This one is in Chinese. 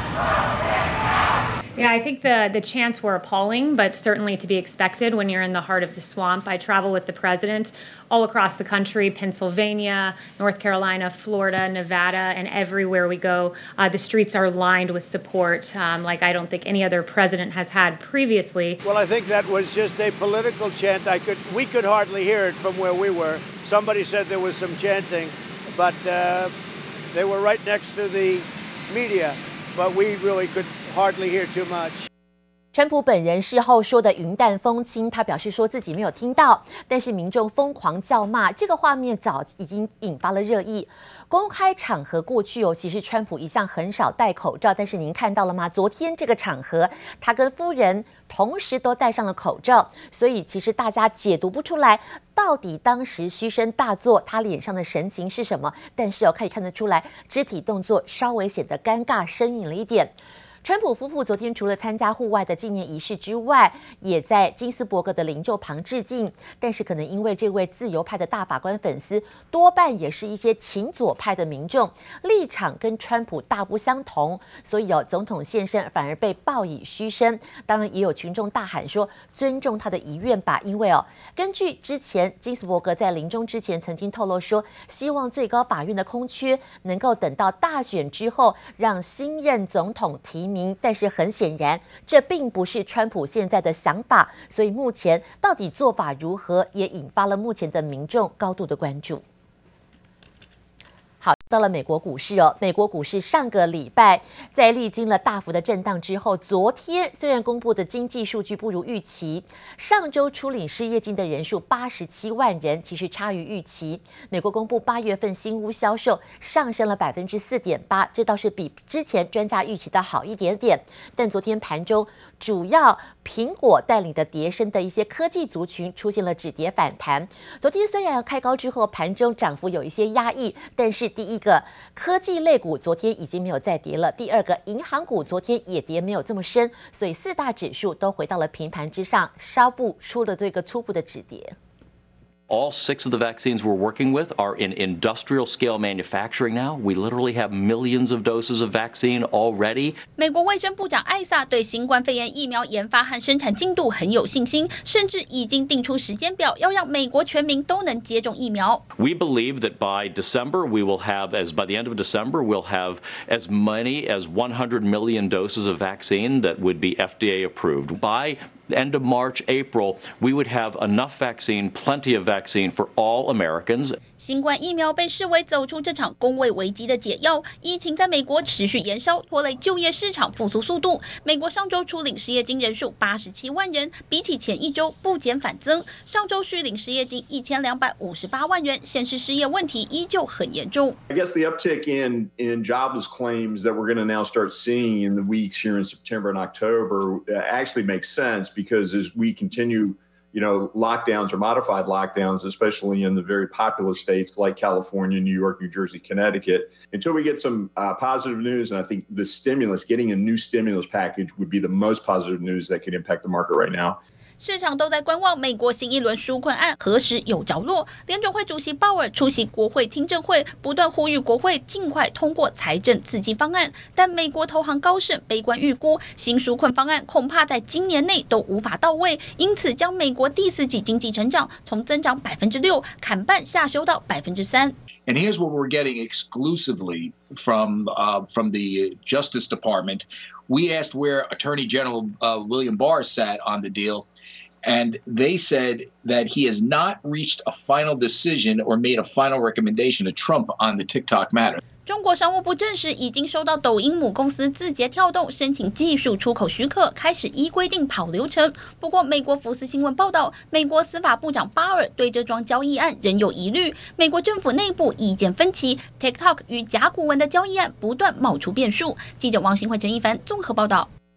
Yeah, I think the, the chants were appalling, but certainly to be expected when you're in the heart of the swamp. I travel with the president all across the country Pennsylvania, North Carolina, Florida, Nevada, and everywhere we go, uh, the streets are lined with support um, like I don't think any other president has had previously. Well, I think that was just a political chant. I could, we could hardly hear it from where we were. Somebody said there was some chanting, but uh, they were right next to the media, but we really could hardly hear too much. 川普本人事后说的云淡风轻，他表示说自己没有听到，但是民众疯狂叫骂，这个画面早已经引发了热议。公开场合过去哦，其实川普一向很少戴口罩，但是您看到了吗？昨天这个场合，他跟夫人同时都戴上了口罩，所以其实大家解读不出来到底当时嘘声大作，他脸上的神情是什么。但是哦，可以看得出来，肢体动作稍微显得尴尬生硬了一点。川普夫妇昨天除了参加户外的纪念仪式之外，也在金斯伯格的灵柩旁致敬。但是，可能因为这位自由派的大法官粉丝多半也是一些亲左派的民众，立场跟川普大不相同，所以有总统现身反而被报以嘘声。当然，也有群众大喊说尊重他的遗愿吧，因为哦，根据之前金斯伯格在临终之前曾经透露说，希望最高法院的空缺能够等到大选之后让新任总统提名。但是很显然，这并不是川普现在的想法，所以目前到底做法如何，也引发了目前的民众高度的关注。到了美国股市哦，美国股市上个礼拜在历经了大幅的震荡之后，昨天虽然公布的经济数据不如预期，上周初领失业金的人数八十七万人，其实差于预期。美国公布八月份新屋销售上升了百分之四点八，这倒是比之前专家预期的好一点点。但昨天盘中，主要苹果带领的叠升的一些科技族群出现了止跌反弹。昨天虽然开高之后，盘中涨幅有一些压抑，但是。第一一个科技类股昨天已经没有再跌了，第二个银行股昨天也跌没有这么深，所以四大指数都回到了平盘之上，稍不出了这个初步的止跌。All six of the vaccines we're working with are in industrial scale manufacturing now. We literally have millions of doses of vaccine already. 美国卫生部长艾萨对新冠肺炎疫苗研发和生产进度很有信心，甚至已经定出时间表，要让美国全民都能接种疫苗。We believe that by December we will have, as by the end of December, we'll have as many as 100 million doses of vaccine that would be FDA approved. By end of March, April, we would have enough vaccine, plenty of vaccine for all Americans. 新冠疫苗被视为走出这场工位危机的解药。疫情在美国持续延烧，拖累就业市场复苏速度。美国上周初领失业金人数八十七万人，比起前一周不减反增。上周续领失业金一千两百五十八万人，显示失业问题依旧很严重。I guess the uptick in in jobless claims that we're going to now start seeing in the weeks here in September and October actually makes sense. Because as we continue, you know, lockdowns or modified lockdowns, especially in the very populous states like California, New York, New Jersey, Connecticut, until we get some uh, positive news, and I think the stimulus, getting a new stimulus package would be the most positive news that could impact the market right now. 市场都在观望美国新一轮纾困案何时有着落。联准会主席鲍尔出席国会听证会，不断呼吁国会尽快通过财政刺激方案。但美国投行高盛悲观预估，新纾困方案恐怕在今年内都无法到位，因此将美国第四季经济成长从增长百分之六砍半下修到百分之三。And here's what we're getting exclusively from uh, from the Justice Department. We asked where Attorney General uh, William Barr sat on the deal. And they said that he has not reached a final decision or made a final recommendation to Trump on the TikTok matter. 中国商务部证实，已经收到抖音母公司字节跳动申请技术出口许可，开始依规定跑流程。不过，美国福斯新闻报道，美国司法部长巴尔对这桩交易案仍有疑虑，美国政府内部意见分歧，TikTok 与甲骨文的交易案不断冒出变数。记者王新慧、陈一凡综合报道。